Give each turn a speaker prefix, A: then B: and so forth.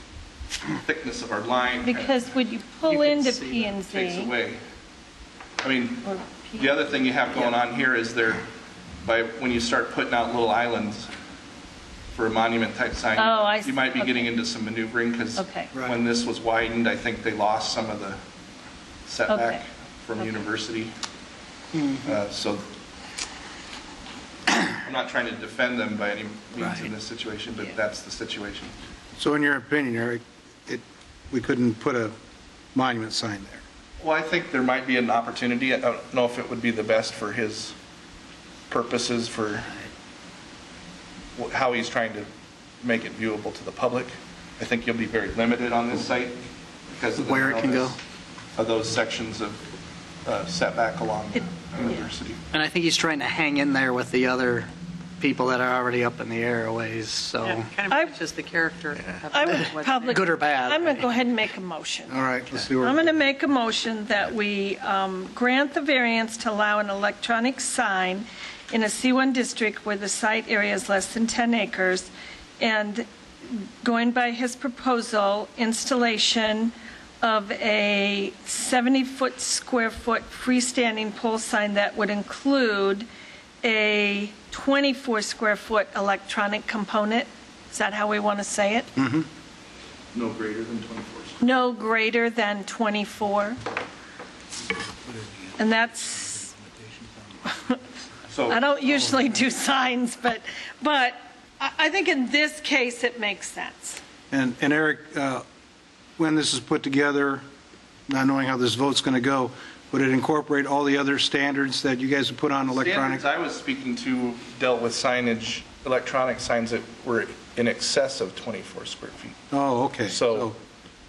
A: Thickness of our line.
B: because when you
C: You
B: pull
C: can
B: into
C: see that
B: P and
A: takes
B: Z.
A: away. I mean,
B: or P-
A: the other thing you have going on here is there, by, when you start putting out little islands for a monument type sign,
B: Oh, I
A: you might be
B: see.
A: getting into some maneuvering, because
B: Okay.
D: Right.
A: when this was widened, I think they lost some of the setback
B: Okay.
A: from
B: Okay.
A: university. Uh, So, I'm not trying to defend them by any means in this situation, but that's the situation.
D: So in your opinion, Eric, it, we couldn't put a monument sign there?
A: Well, I think there might be an opportunity. I don't know if it would be the best for his purposes for wh- how he's trying to make it viewable to the public. I think you'll be very limited on this site because of the
C: Where it can go.
A: narrowness Of those sections of uh, setback along
B: It-
A: University.
C: And I think he's trying to hang in there with the other people that are already up in the airways, so,
E: Kind
B: I-
E: of matches the character. of
B: I would
E: what's
B: probably.
C: good or bad.
B: I'm going to go ahead and make a motion.
D: All right, let's see where.
B: I'm going to make a motion that we um, grant the variance to allow an electronic sign in a C1 district where the site area is less than 10 acres, and going by his proposal, installation of a 70-foot square foot freestanding pole sign that would include a 24 square foot electronic component. Is that how we want to say it?
A: No greater than 24 square.
B: no greater than 24. And that's, I
A: So,
B: don't usually do signs, but, but I I think in this case, it makes sense.
D: And, and Eric, uh, when this is put together, not knowing how this vote's going to go, would it incorporate all the other standards that you guys have put on electronic?
A: standards I was speaking to dealt with signage, electronic signs that were in excess of 24 square feet.
D: Oh, okay.
A: So-